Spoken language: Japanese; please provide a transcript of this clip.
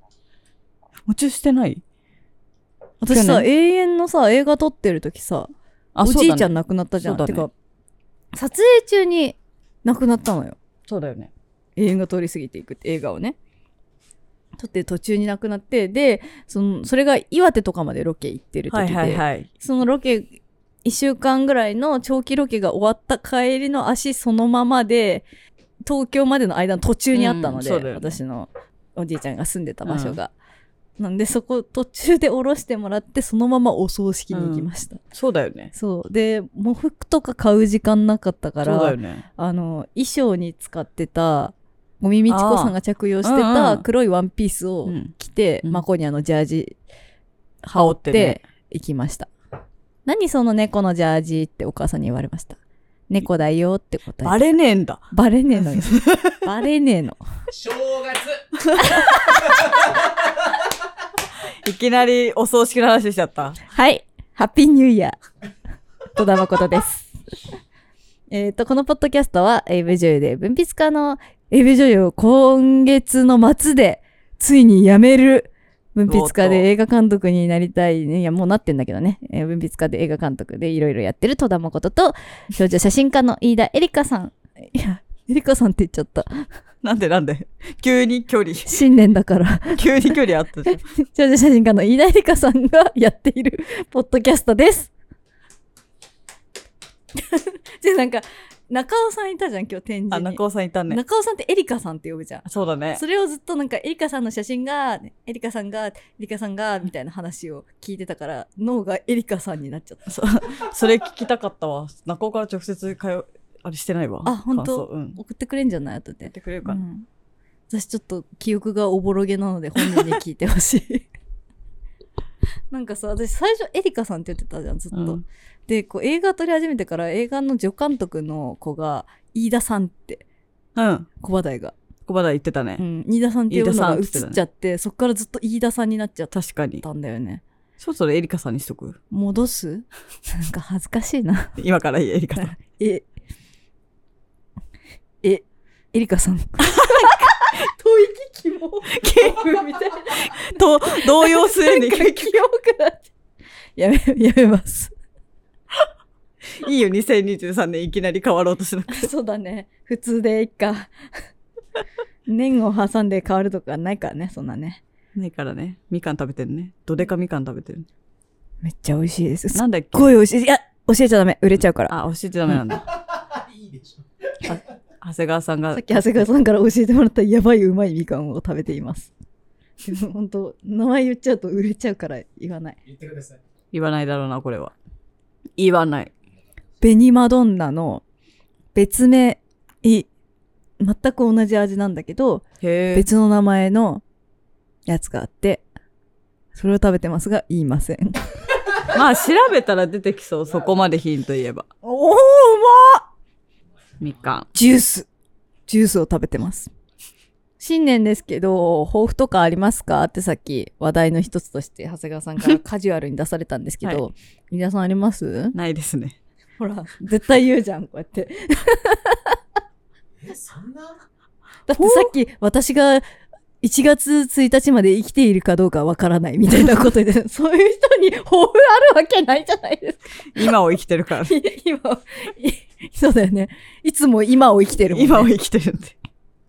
夢中してない私去さ、年永遠のさ、映画撮ってるときさ、あ、おそうだじねいちゃん亡くなったじゃん。そうてだねか、撮影中に亡くなったのよ。そうだよね。映画通り過ぎていくって映画をね。撮ってる途中に亡くなって、で、その、それが岩手とかまでロケ行ってるは時いで、はいはい。そのロケ、一週間ぐらいの長期ロケが終わった帰りの足そのままで、東京までの間の途中にあったので、うんそうだよね私のおじいちゃんが住んでた場所が。なんで、そこ途中で降ろしてもらって、そのままお葬式に行きました。そうだよね。そう。で、喪服とか買う時間なかったかそうだよら、ね。あの、衣装に使ってた、ゴミみちこさんが着用してあーうんたうん黒いワンピースをうん着て、うんマコニャのジャージ羽織っでてね。行きました。何その猫のジャージってお母さんに言われました。猫だよって答えバレねえんだ。バレねえの よ。バレねえの。正月いきなりお葬式の話しちゃった。はい。ハッピーニューイヤー。 戸田誠です。えっと、このポッドキャストは、エイブ女優で文筆家のエイブ女優を今月の末で、ついに辞める。文筆家で映画監督になりたい、ね。いや、もうなってんだけどね。えー文筆家で映画監督でいろいろやってる戸田誠と、表情写真家の飯田エリカさん。いや、エリカさんって言っちゃった。なんでなんで急に距離。 新年だから。急に距離あったじゃん。少女写真家の飯田絵梨香さんがやっている ポッドキャストです。 じゃあなんか、中尾さんいたじゃん、今日展示に。あ、中尾さんいたね。中尾さんってエリカさんって呼ぶじゃん。そうだね。それをずっとなんか、エリカさんの写真が、エリカさんが、エリカさんが、みたいな話を聞いてたから、脳がエリカさんになっちゃった。それ聞きたかったわ。中尾から直接通う、あれしてないわ。あ本当感想うん。送ってくれんじゃない後やっで。てくれるうかな。ん、私ちょっと記憶がおぼろげなので本人に聞いてほしい。 なんかさ、私最初エリカさんって言ってたじゃん、ずっと。うんでこう映画撮り始めてから映画の助監督の子が飯田さんってうん。小話題が、小原言ってたうね。ん、飯田さんっていうのが映っ飯田さんって言ってたねちゃってそっからずっと飯田さんになっちゃっ確かに。たんだよねそろそろエリカさんにしとく。戻 すなんか恥ずかしいな今からエ リカさん。ええエリカさんキモ。ゲームみ たいな。と、動揺するに。やめやめますいいよ、2023年いきなり変わろうとしなくて。そうだね普通でいい か年を挟んで変わるとかないからねそんなねないからね。みかん食べてるね。どでかみかん食べてる。めっちゃ美味しいですすっなんだっけごい美味しいいや教えちゃダメ売れちゃうからあ、教えてダメな んだ。いいでしょ。長谷川さんがさっ。き長谷川さんから教えてもらったやばいうまいみかんを食べています。 でも本当名前言っちゃうと売れちゃうから言わない。言ってください。言わないだろうな、これは。言わない。ベニマドンナの別名い全く同じ味なんだけどへえ。別の名前のやつがあってそれを食べてますが言いません。まあ、調べたら出てきそう。そこまでヒント言えば。 おおうまみかジュースジュースを食べてます。新年ですけど抱負とかありますかってさっき話題の一つとして長谷川さん からカジュアルに出されたんですけど、皆さんありますん。ないですね。ほら、絶対言うじゃん、こうや って。え、そんなだってさっき、私が1月1日まで生きているかどうかわからないみたいなことで、 そういう人に抱負あるわけないじゃない ですか。今を生きてるから。今、いそうだよね。いつも今を生きてるもん、ね。今を生きてるんで。